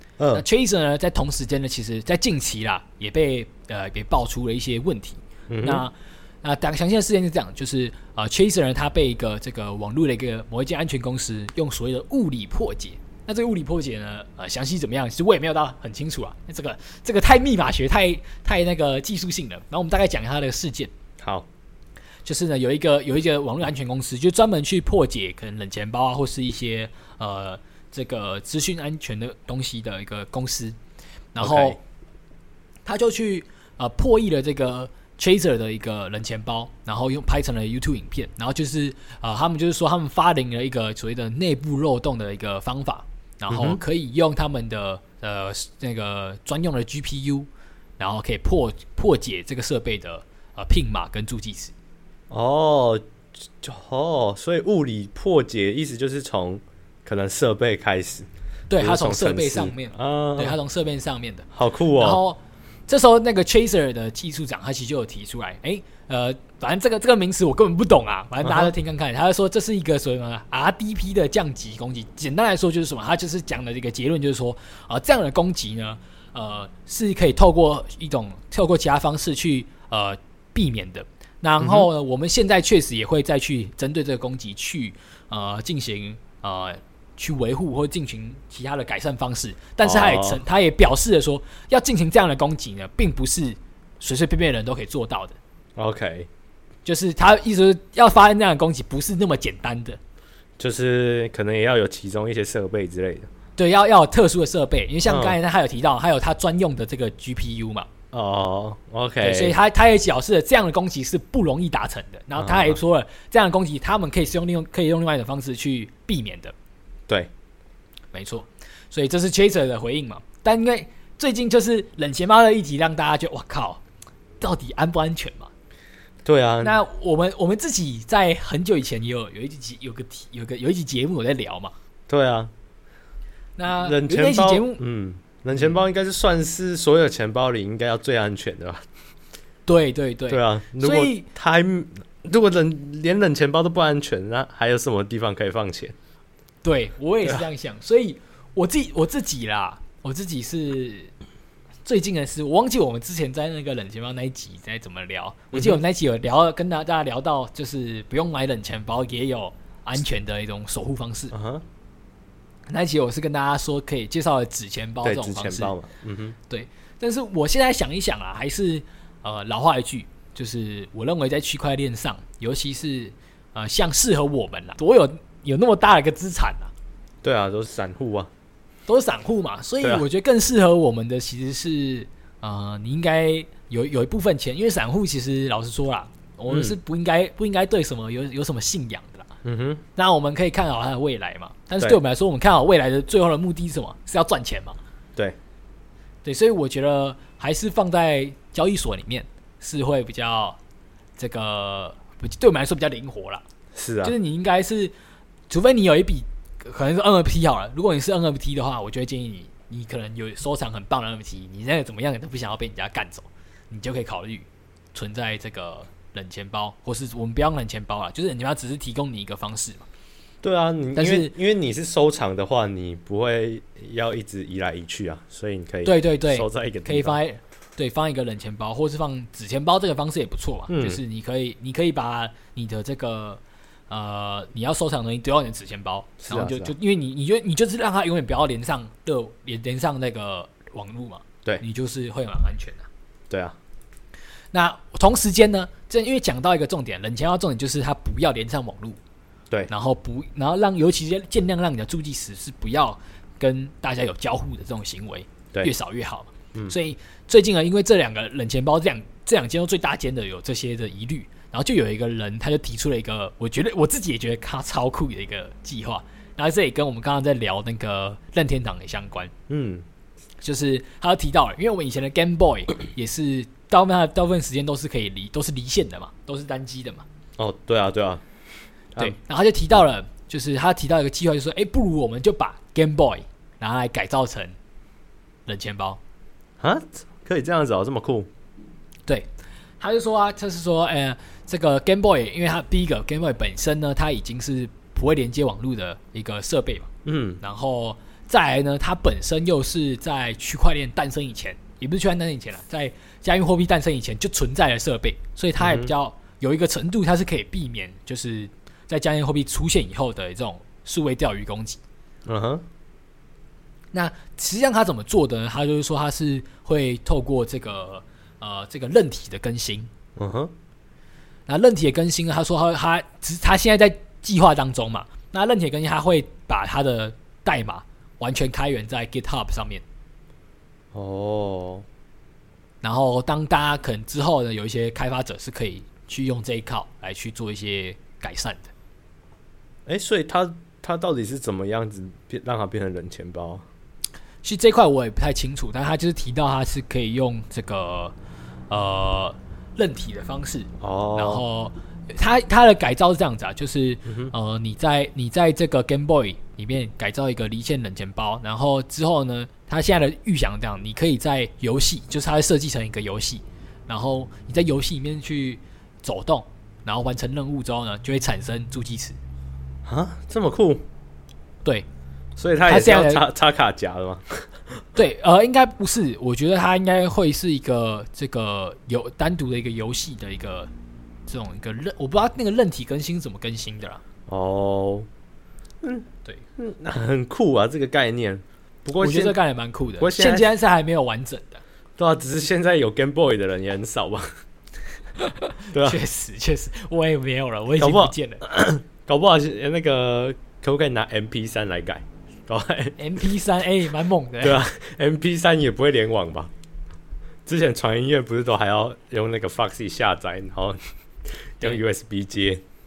那嗯， Chaser 呢，在同时间呢，其实在近期啦，也被呃也爆出了一些问题。嗯哼那那当详细的事件是这样，就是呃 Chaser 呢，他被一个这个网络的一个某一间安全公司用所谓的物理破解。那这个物理破解呢，呃，详细怎么样，其实我也没有到很清楚啊。那这个这个太密码学，太太那个技术性了。然后我们大概讲一下它的事件。好，就是呢，有一个有一个网络安全公司，就专门去破解可能冷钱包啊，或是一些呃这个资讯安全的东西的一个公司，然后 OK 他就去呃破译了这个 Chaser 的一个冷钱包，然后用拍成了 YouTube 影片，然后就是呃他们就是说他们发明了一个所谓的内部漏洞的一个方法，然嗯后哼可以用他们的呃那个专用的 GPU，然后可以破破解这个设备的呃 PIN 码跟助记词。哦，就哦，所以物理破解意思就是从可能设备开始，对，比如它从从设城备市上面，啊，对，它从设备上面的。好酷然哦，后这时候那个 Chaser 的技术长他其实就有提出来，哎，呃，反正这个这个名词我根本不懂啊，反正大家都听看看。他就说这是一个所谓什么啊 RDP 的降级攻击，简单来说就是什么，他就是讲的这个结论就是说，啊，这样的攻击呢，呃，是可以透过一种透过其他方式去呃避免的。然后呢，我们现在确实也会再去针对这个攻击去呃进行呃去维护或进行其他的改善方式，但是他也承、哦他也表示了说，要进行这样的攻击呢，并不是随随便便的人都可以做到的。 OK，就是他意思是要发生这样的攻击，不是那么简单的。就是可能也要有其中一些设备之类的，对，要要有特殊的设备，因为像嗯刚才他有提到，他有他专用的这个 GPU 嘛，哦，OK，对，所以他他也表示了这样的攻击是不容易达成的。然后他还说了，这样的攻击他们可以是用利用可以用另外一种方式去避免的。对，没错，所以这是 Chaser 的回应嘛。但因为最近就是冷钱包的议题，让大家觉得哇靠，到底安不安全嘛？对啊，那我们我们自己在很久以前也有有一集有个题有个有一集节目有在聊嘛。对啊，那冷有那钱集包节目，嗯，冷钱包应该是算是所有钱包里应该要最安全的吧？对对对，对啊，如果所以它还如果冷连冷钱包都不安全，那还有什么地方可以放钱？对我也是这样想。所以我自己我自己啦，我自己是最近的啊是，我忘记我们之前在那个冷钱包那一集在怎么聊。我嗯记得我们那一集有聊，跟大家聊到，就是不用买冷钱包也有安全的一种守护方式。嗯哼，那一集我是跟大家说可以介绍了纸钱包这对，种纸方钱式，包嘛，嗯哼，但是我现在想一想啊，还是呃老话一句，就是我认为在区块链上，尤其是呃像适合我们啦，我有有那么大的一个资产啊，对啊，都是散户啊，都是散户嘛，所以对啊我觉得更适合我们的其实是呃你应该有有一部分钱，因为散户其实老实说啦，我们嗯是不应该、不应该对什么有有什么信仰的啦。嗯哼，那我们可以看好它的未来嘛，但是对对我们来说，我们看好未来的最后的目的是什么？是要赚钱嘛？对，对，所以我觉得还是放在交易所里面是会比较这个，不对我们来说比较灵活啦。是啊就，是你应该是，除非你有一笔可能是 NFT 好了，如果你是 NFT 的话，我就会建议你，你可能有收藏很棒的 NFT，你那个怎么样都不想要被人家干走，你就可以考虑存在这个冷钱包，或是我们不要用冷钱包啦，就是冷钱包只是提供你一个方式嘛。对啊，你但因是为因为你是收藏的话，你不会要一直移来移去啊，所以你可以对对对，收在一个地可以方放在对放一个冷钱包，或是放纸钱包，这个方式也不错啊。嗯就是你可以你可以把你的这个呃你要收藏的东西丢到你的纸钱包，是啊然后就是啊就因为你你就你就是让它永远不要连上的连连上那个网络嘛，对你就是会蛮安全的。对啊，那同时间呢，这因为讲到一个重点，冷钱包重点就是它不要连上网络，对然后不然后让尤其是尽量让你的助记词是不要跟大家有交互的这种行为，对越少越好嘛。嗯所以最近呢，因为这两个冷钱包这两这两间都最大间的有这些的疑虑，然后就有一个人他就提出了一个，我觉得我自己也觉得他超酷的一个计划，然后这也跟我们刚刚在聊那个任天堂也相关。嗯，就是他提到了，因为我们以前的 Game Boy 也是大部分它大部分时间都是可以离都是离线的嘛，都是单机的嘛。哦，对啊，对啊，对嗯，然后他就提到了，就是他提到一个计划，就说，哎，不如我们就把 Game Boy 拿来改造成冷钱包。啊，可以这样子哦，这么酷，对，他就说啊，就是说，呃，这个 Game Boy，因为它第一个 Game Boy 本身呢，它已经是不会连接网络的一个设备嘛，嗯，然后再来呢，它本身又是在区块链诞生以前，也不是区块链诞生以前了，在加密货币诞生以前就存在的设备，所以它也比较有一个程度，它是可以避免就是在加密货币出现以后的这种数位钓鱼攻击。嗯哼，那实际上它怎么做的呢？它就是说它是会透过这个呃这个韧体的更新，嗯哼，那任铁更新呢，他说他他只他现在在计划当中嘛。那任铁更新他会把他的代码完全开源在 GitHub 上面，哦，然后当大家可能之后呢有一些开发者是可以去用这一套来去做一些改善的。哎，所以他他到底是怎么样子变让它变成人钱包？其实这一块我也不太清楚，但他就是提到他是可以用这个呃任体的方式哦，然后它它的改造是这样子啊，就是、呃，你在你在这个 Game Boy 里面改造一个离线冷钱包，然后之后呢，它现在的预想是这样，你可以在游戏，就是它会设计成一个游戏，然后你在游戏里面去走动，然后完成任务之后呢，就会产生助记词。啊，这么酷，对所以他它也是要现在插插卡夹的吗？对，呃，应该不是，我觉得它应该会是一个这个游单独的一个游戏的一个这种一个任，我不知道那个任体更新是怎么更新的啦。哦，对，嗯，很酷啊，这个概念。不过我觉现得这干也蛮酷的。不过现现在在是还没有完整的，对啊，只是现在有 Game Boy 的人也很少吧？ 对啊，确实 确实，我也没有了，我已搞经不好不见了。搞不好是那个可不可以拿 MP 三来改？搞 MP 三 A 蛮猛的、对啊，MP 三也不会联网吧？之前传音乐不是都还要用那个 Foxy 下载，然后用对 USB 接？